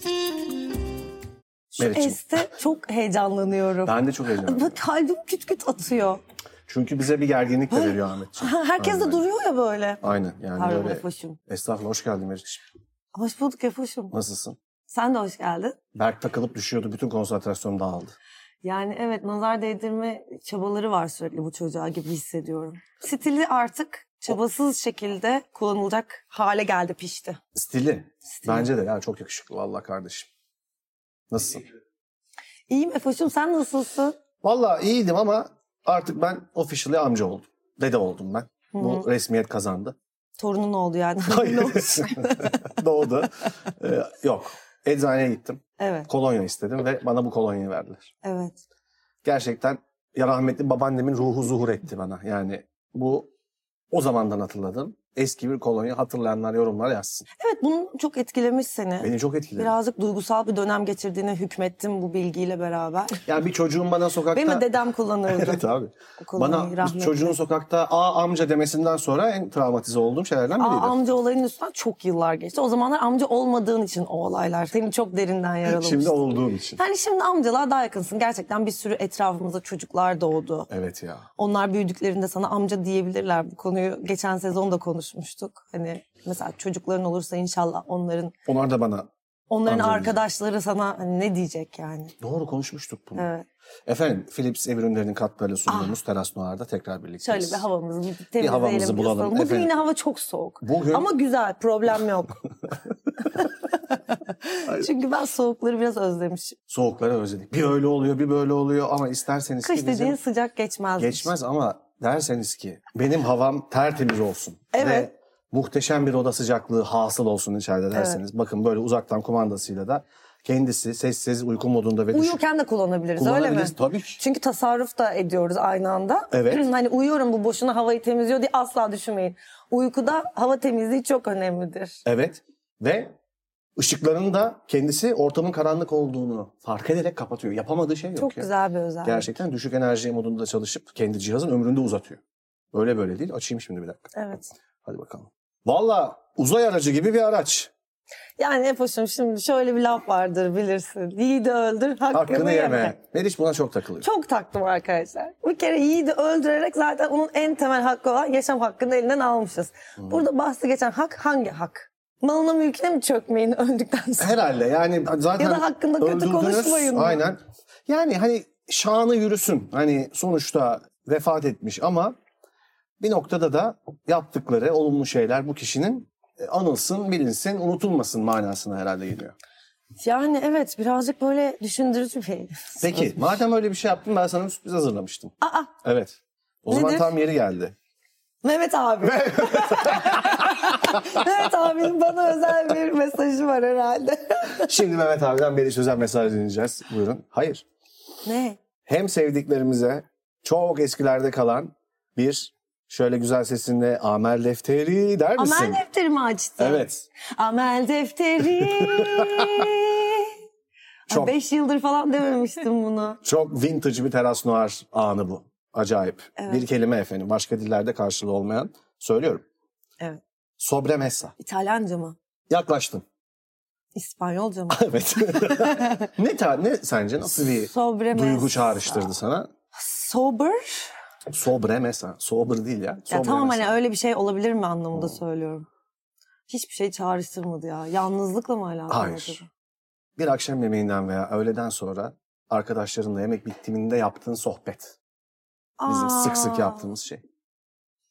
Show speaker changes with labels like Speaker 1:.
Speaker 1: Şu
Speaker 2: Meriç'im.
Speaker 1: este çok heyecanlanıyorum.
Speaker 2: Ben de çok heyecanlıyım.
Speaker 1: Bak kalbim küt küt atıyor.
Speaker 2: Çünkü bize bir gerginlik de veriyor Ahmetciğim.
Speaker 1: Herkes de
Speaker 2: Aynen.
Speaker 1: duruyor ya böyle.
Speaker 2: Aynen yani
Speaker 1: Pardon
Speaker 2: böyle.
Speaker 1: Efoş'um.
Speaker 2: Estağfurullah hoş geldin Meriç'im.
Speaker 1: Hoş bulduk Efoş'um.
Speaker 2: Nasılsın?
Speaker 1: Sen de hoş geldin.
Speaker 2: Berk takılıp düşüyordu. Bütün konsantrasyonum dağıldı.
Speaker 1: Yani evet nazar değdirme çabaları var sürekli bu çocuğa gibi hissediyorum. Stili artık çabasız şekilde kullanılacak hale geldi pişti.
Speaker 2: Stili.
Speaker 1: Stili.
Speaker 2: Bence de ya çok yakışıklı vallahi kardeşim. Nasılsın?
Speaker 1: İyiyim Efoş'um sen nasılsın?
Speaker 2: Vallahi iyiydim ama artık ben officially amca oldum. Dede oldum ben. Bu resmiyet kazandı.
Speaker 1: Torunun oldu yani.
Speaker 2: Doğdu. Ee, yok. Eczaneye gittim.
Speaker 1: evet,
Speaker 2: Kolonya istedim ve bana bu kolonyayı verdiler.
Speaker 1: evet.
Speaker 2: Gerçekten ya rahmetli babaannemin ruhu zuhur etti bana. Yani bu o zamandan hatırladım. Eski bir kolonya hatırlayanlar yorumlara yazsın.
Speaker 1: Evet bunun çok etkilemiş seni.
Speaker 2: Beni çok etkiledi.
Speaker 1: Birazcık duygusal bir dönem geçirdiğine hükmettim bu bilgiyle beraber.
Speaker 2: Yani bir çocuğun bana sokakta...
Speaker 1: Benim de dedem kullanırdı.
Speaker 2: Evet abi.
Speaker 1: O kolonyayı,
Speaker 2: Bana
Speaker 1: rahmetli.
Speaker 2: çocuğun sokakta aa amca demesinden sonra en travmatize olduğum şeylerden biriydi.
Speaker 1: Aa, amca olayının üstünden çok yıllar geçti. O zamanlar amca olmadığın için o olaylar seni çok derinden yaralamıştı.
Speaker 2: Şimdi olduğum için.
Speaker 1: Yani şimdi amcalar daha yakınsın. Gerçekten bir sürü etrafımızda çocuklar doğdu.
Speaker 2: Evet ya.
Speaker 1: Onlar büyüdüklerinde sana amca diyebilirler. Bu konuyu geçen sezon da konuşmuştuk. Hani mesela çocukların olursa inşallah onların
Speaker 2: Onlar da bana
Speaker 1: onların
Speaker 2: Amca diyecek.
Speaker 1: arkadaşları sana hani ne diyecek yani. Ee,
Speaker 2: doğru konuşmuştuk bunu.
Speaker 1: Evet. Ah.
Speaker 2: Efendim Philips ev ürünlerinin katkılarıyla sunduğumuz Teras Noir'da tekrar birlikteyiz.
Speaker 1: Şöyle bir havamızı bir temizleyelim.
Speaker 2: havamızı bulalım,
Speaker 1: ısınalım. Bugün
Speaker 2: efendim.
Speaker 1: yine hava çok soğuk.
Speaker 2: Bugün-
Speaker 1: Ama güzel problem yok. Çünkü ben soğukları biraz özlemişim.
Speaker 2: Soğukları özledik. Bir öyle oluyor bir böyle oluyor ama isterseniz
Speaker 1: Kış
Speaker 2: ki bizim-
Speaker 1: dediğin sıcak geçmez.
Speaker 2: geçmez ama derseniz ki benim havam tertemiz olsun.
Speaker 1: Evet.
Speaker 2: Ve muhteşem bir oda sıcaklığı hasıl olsun içeride derseniz. Bakın böyle uzaktan kumandasıyla da kendisi sessiz uyku modunda ve düşük
Speaker 1: Uyurken de kullanabiliriz öyle mi?
Speaker 2: kullanabiliriz. Tabii ki.
Speaker 1: Çünkü tasarruf da ediyoruz aynı anda.
Speaker 2: Evet.
Speaker 1: hani uyuyorum bu boşuna havayı temizliyor diye asla düşünmeyin. Uykuda hava temizliği çok önemlidir.
Speaker 2: Evet. Ve ışıkların da kendisi ortamın karanlık olduğunu fark ederek kapatıyor. Yapamadığı şey yok
Speaker 1: çok
Speaker 2: ya.
Speaker 1: güzel bir özellik.
Speaker 2: Gerçekten düşük enerji modunda çalışıp kendi cihazın ömrünü de uzatıyor. Öyle böyle değil. Açayım şimdi bir dakika.
Speaker 1: Evet.
Speaker 2: Hadi bakalım. Valla uzay aracı gibi bir araç.
Speaker 1: Yani Epoş'um şimdi şöyle bir laf vardır bilirsin. Yiğidi öldür hakkını,
Speaker 2: Hakkını
Speaker 1: yeme.
Speaker 2: yeme. Meriç buna çok takılıyor.
Speaker 1: Çok taktım arkadaşlar. Bir kere yiğidi öldürerek zaten onun en temel hakkı olan yaşam hakkını elinden almışız.
Speaker 2: Hmm.
Speaker 1: Burada bahsi geçen hak hangi hak? Malına mülküne mi çökmeyin öldükten sonra?
Speaker 2: Herhalde yani zaten
Speaker 1: Ya da hakkında kötü
Speaker 2: öldürdünüz.
Speaker 1: konuşmayın.
Speaker 2: Aynen. Yani hani şanı yürüsün. Hani sonuçta vefat etmiş ama bir noktada da yaptıkları olumlu şeyler bu kişinin e, anılsın, bilinsin, unutulmasın manasına herhalde geliyor.
Speaker 1: Yani evet birazcık böyle düşündürücü bir şey.
Speaker 2: Peki madem öyle bir şey yaptın ben sana bir sürpriz hazırlamıştım.
Speaker 1: Aa
Speaker 2: Evet. O
Speaker 1: Nedir?
Speaker 2: zaman tam yeri geldi.
Speaker 1: Mehmet abi. Mehmet abinin bana özel bir mesajı var herhalde.
Speaker 2: Şimdi Mehmet abiden Meriç özel mesaj dinleyeceğiz. Buyurun. Hayır.
Speaker 1: ne?
Speaker 2: hem sevdiklerimize çok eskilerde kalan bir şöyle güzel sesinde Amer Lefteri der misin?
Speaker 1: Amel defterimi açtı.
Speaker 2: Evet.
Speaker 1: Amel defteri.
Speaker 2: Çok.
Speaker 1: Çok. Beş yıldır falan dememiştim bunu.
Speaker 2: Çok vintage bir teras noir anı bu. Acayip.
Speaker 1: Evet.
Speaker 2: Bir kelime efendim. Başka dillerde karşılığı olmayan. Söylüyorum.
Speaker 1: Evet.
Speaker 2: Sobremesa.
Speaker 1: İtalyanca mı?
Speaker 2: Yaklaştın.
Speaker 1: İspanyolca mı?
Speaker 2: Evet. ne, ta- ne sence nasıl bir
Speaker 1: Sobremesa.
Speaker 2: duygu çağrıştırdı sana?
Speaker 1: Sober.
Speaker 2: Sobremesa. Sober değil ya.
Speaker 1: Ya
Speaker 2: Sobremesa.
Speaker 1: tamam hani öyle bir şey olabilir mi anlamında
Speaker 2: Hmm.
Speaker 1: söylüyorum. Hiçbir şey çağrıştırmadı ya. Yalnızlıkla mı alakalı?
Speaker 2: Hayır.
Speaker 1: acaba?
Speaker 2: Bir akşam yemeğinden veya öğleden sonra arkadaşlarınla yemek bittiğinde yaptığın sohbet. Bizim
Speaker 1: Aa.
Speaker 2: sık sık yaptığımız şey.